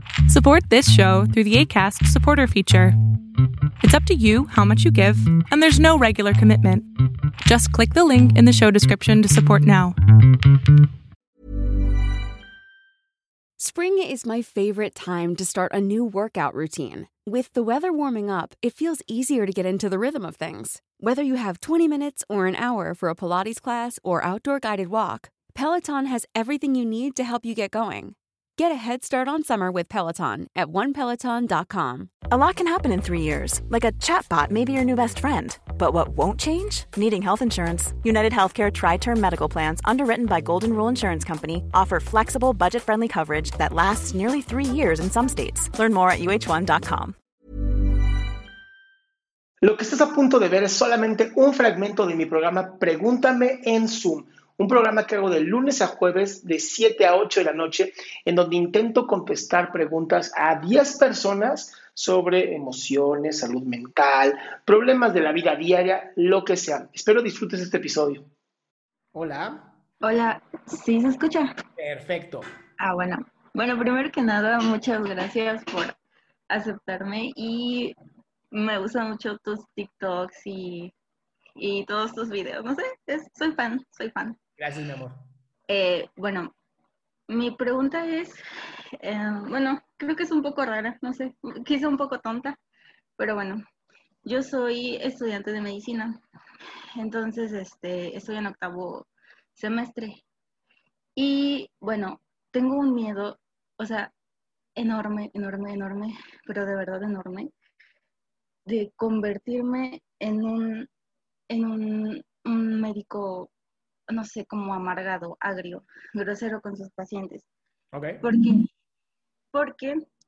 Support this show through the ACAST supporter feature. It's up to you how much you give, and there's no regular commitment. Just click the link in the show description to support now. Spring is my favorite time to start a new workout routine. With the weather warming up, it feels easier to get into the rhythm of things. Whether you have 20 minutes or an hour for a Pilates class or outdoor guided walk, Peloton has everything you need to help you get going. Get a head start on summer with Peloton at onepeloton.com. A lot can happen in three years, like a chatbot may be your new best friend. But what won't change? Needing health insurance. United Healthcare Tri Term Medical Plans, underwritten by Golden Rule Insurance Company, offer flexible, budget friendly coverage that lasts nearly three years in some states. Learn more at uh1.com. Lo que estás a punto de ver es solamente un fragmento de mi programa Pregúntame en Zoom un programa que hago de lunes a jueves de 7 a 8 de la noche, en donde intento contestar preguntas a 10 personas sobre emociones, salud mental, problemas de la vida diaria, lo que sea. Espero disfrutes este episodio. Hola. Hola, ¿sí se escucha? Perfecto. Ah, bueno. Bueno, primero que nada, muchas gracias por aceptarme y me gustan mucho tus TikToks y, y todos tus videos. No sé, soy fan, soy fan. Gracias, mi amor. Eh, bueno, mi pregunta es, eh, bueno, creo que es un poco rara, no sé, quizá un poco tonta, pero bueno, yo soy estudiante de medicina, entonces este, estoy en octavo semestre y bueno, tengo un miedo, o sea, enorme, enorme, enorme, pero de verdad enorme, de convertirme en un, en un, un médico no sé, como amargado, agrio, grosero con sus pacientes. Ok. ¿Por qué? Porque,